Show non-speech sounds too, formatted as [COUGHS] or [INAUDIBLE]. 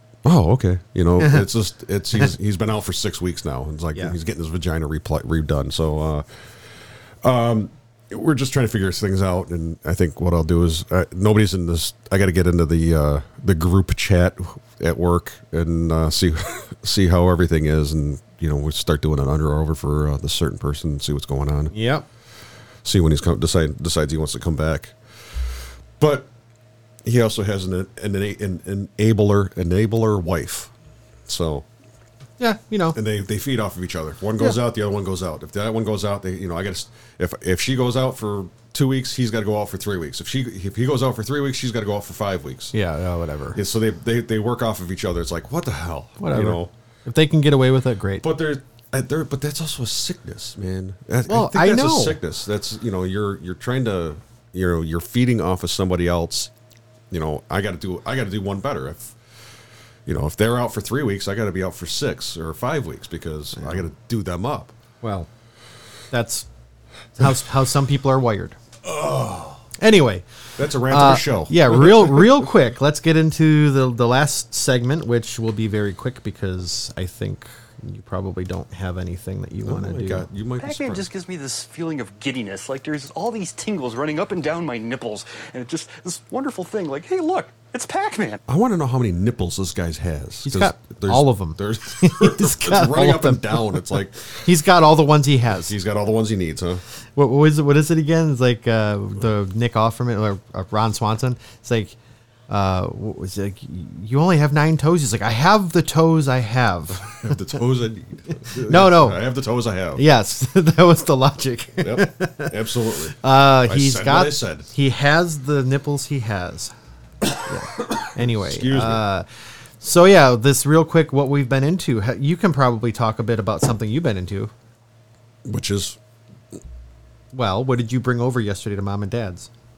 oh okay, you know, it's just it's he's he's been out for six weeks now, and it's like Yeah. he's getting his vagina repl- redone. So, uh, um, we're just trying to figure things out, and I think what I'll do is uh, nobody's in this. I got to get into the uh, the group chat at work and uh, see [LAUGHS] see how everything is, and you know, we start doing an under over for uh, the certain person, and see what's going on Yep. see when he's come decide decides he wants to come back. But he also has an an, an enabler enabler wife, so Yeah. You know. and they they feed off of each other. One goes Yeah. out, the other one goes out. If that one goes out, they you know I got to if if she goes out for two weeks, he's got to go out for three weeks. If she if he goes out for three weeks, she's got to go out for five weeks. Yeah. yeah, whatever. Yeah, so they, they they work off of each other. It's like what the hell, Whatever. You know? If they can get away with it, great. But they're. uh, there- but that's also a sickness, man. I, Well, think I that's know. a sickness. That's you know you're you're trying to you know you're feeding off of somebody else. You know I got to do I got to do one better. If you know if they're out for three weeks, I got to be out for six or five weeks because I got to do them up. well, that's how how some people are wired. Anyway. That's a rant Uh, of a show. Yeah, real real quick. Let's get into the the last segment, which will be very quick because I think you probably don't have anything that you Oh want to my do. God, you might. Be Pac-Man surprised. just gives me this feeling of giddiness, like there's all these tingles running up and down my nipples, and it's just this wonderful thing. Like, hey, look, it's Pac-Man. I want to know how many nipples this guy's has. He's 'cause got there's- all of 'em. There's [LAUGHS] [LAUGHS] He's [LAUGHS] it's got running all up of and 'em. down. It's like He's got all the ones he has. he's got all the ones he needs, huh? what, what is it? What is it again? It's like uh, the Nick Offerman or uh, Ron Swanson. It's like, uh, what was it? like? You only have nine toes. He's like, I have the toes I have. [LAUGHS] I have the toes I need. No, no. I have the toes I have. yes, [LAUGHS] that was the [LAUGHS] logic. [LAUGHS] Yep, absolutely. Uh, I he's said got. what I said. He has the nipples. He has. [COUGHS] Yeah. Anyway, Excuse me. uh, so yeah, this real quick, what we've been into. Ha- You can probably talk a bit about something you've been into. Which is Well, what did you bring over yesterday to mom and dad's?